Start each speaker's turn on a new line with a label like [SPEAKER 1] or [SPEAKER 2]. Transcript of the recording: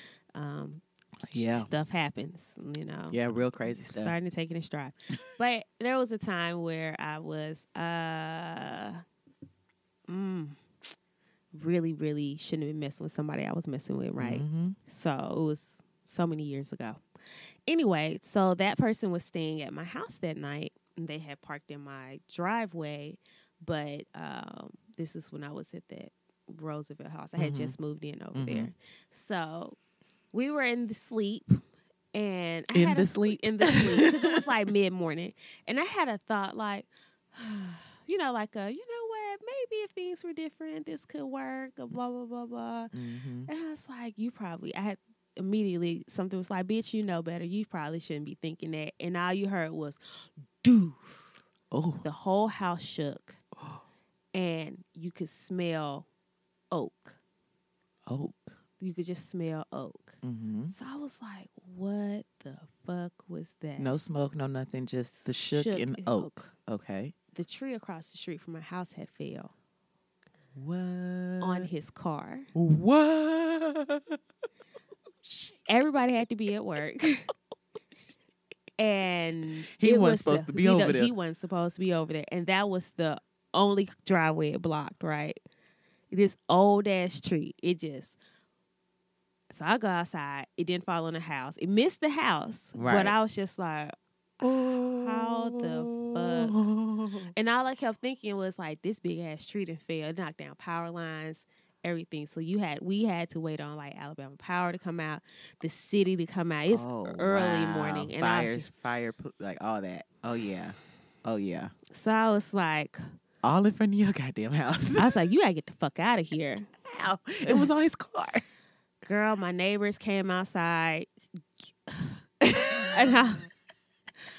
[SPEAKER 1] Um,
[SPEAKER 2] Yeah.
[SPEAKER 1] stuff happens, you know.
[SPEAKER 2] yeah real crazy stuff
[SPEAKER 1] Starting to take it in stride, but there was a time where I was uh, mm, really, really shouldn't have been messing with somebody I was messing with, right?
[SPEAKER 2] Mhm.
[SPEAKER 1] So it was so many years ago. Anyway, so that person was staying at my house that night. And they had parked in my driveway, but um, this is when I was at that Roosevelt house. I had
[SPEAKER 2] Mhm.
[SPEAKER 1] just moved in over
[SPEAKER 2] Mhm.
[SPEAKER 1] there. So we were in the sleep. And I
[SPEAKER 2] In
[SPEAKER 1] had
[SPEAKER 2] the
[SPEAKER 1] a-
[SPEAKER 2] sleep?
[SPEAKER 1] in the sleep, because it was like mid morning, and I had a thought like, you know, like a, you know what, maybe if things were different, this could work. Blah blah blah blah.
[SPEAKER 2] Mhm.
[SPEAKER 1] And I was like, you probably, I had immediately something was like, bitch, you know better. You probably shouldn't be thinking that. And all you heard was, doof.
[SPEAKER 2] oh
[SPEAKER 1] The whole house shook. And you could smell oak.
[SPEAKER 2] oh
[SPEAKER 1] You could just smell oak.
[SPEAKER 2] mm-hmm.
[SPEAKER 1] So I was like, what the fuck was that?
[SPEAKER 2] No smoke, no nothing, just the shook,
[SPEAKER 1] Shook
[SPEAKER 2] and
[SPEAKER 1] and
[SPEAKER 2] oak. Okay.
[SPEAKER 1] The tree across the street from my house had fell
[SPEAKER 2] What? Uh.
[SPEAKER 1] on his car.
[SPEAKER 2] What?
[SPEAKER 1] Everybody had to be at work. and
[SPEAKER 2] He
[SPEAKER 1] it
[SPEAKER 2] wasn't
[SPEAKER 1] was
[SPEAKER 2] supposed
[SPEAKER 1] the-
[SPEAKER 2] to be
[SPEAKER 1] he
[SPEAKER 2] over
[SPEAKER 1] don't-
[SPEAKER 2] there.
[SPEAKER 1] He wasn't supposed to be over there. And that was the only driveway it blocked, right? This old ass tree. It just So I go outside. It didn't fall on the house. It missed the house.
[SPEAKER 2] Right.
[SPEAKER 1] But I was just like, how the fuck? And all I kept thinking was like, this big ass tree done fell, It knocked down power lines, everything. So you had we had to wait on like Alabama Power to come out, the city to come out. It's
[SPEAKER 2] Oh,
[SPEAKER 1] early
[SPEAKER 2] wow.
[SPEAKER 1] morning, and I
[SPEAKER 2] fires,
[SPEAKER 1] was just,
[SPEAKER 2] fire, pl- like all that. Oh yeah, oh yeah,
[SPEAKER 1] so I was like,
[SPEAKER 2] all in front of your goddamn house.
[SPEAKER 1] I was like, you gotta get the fuck out of here.
[SPEAKER 2] Ow. It was on his car.
[SPEAKER 1] girl, my neighbors came outside, and I,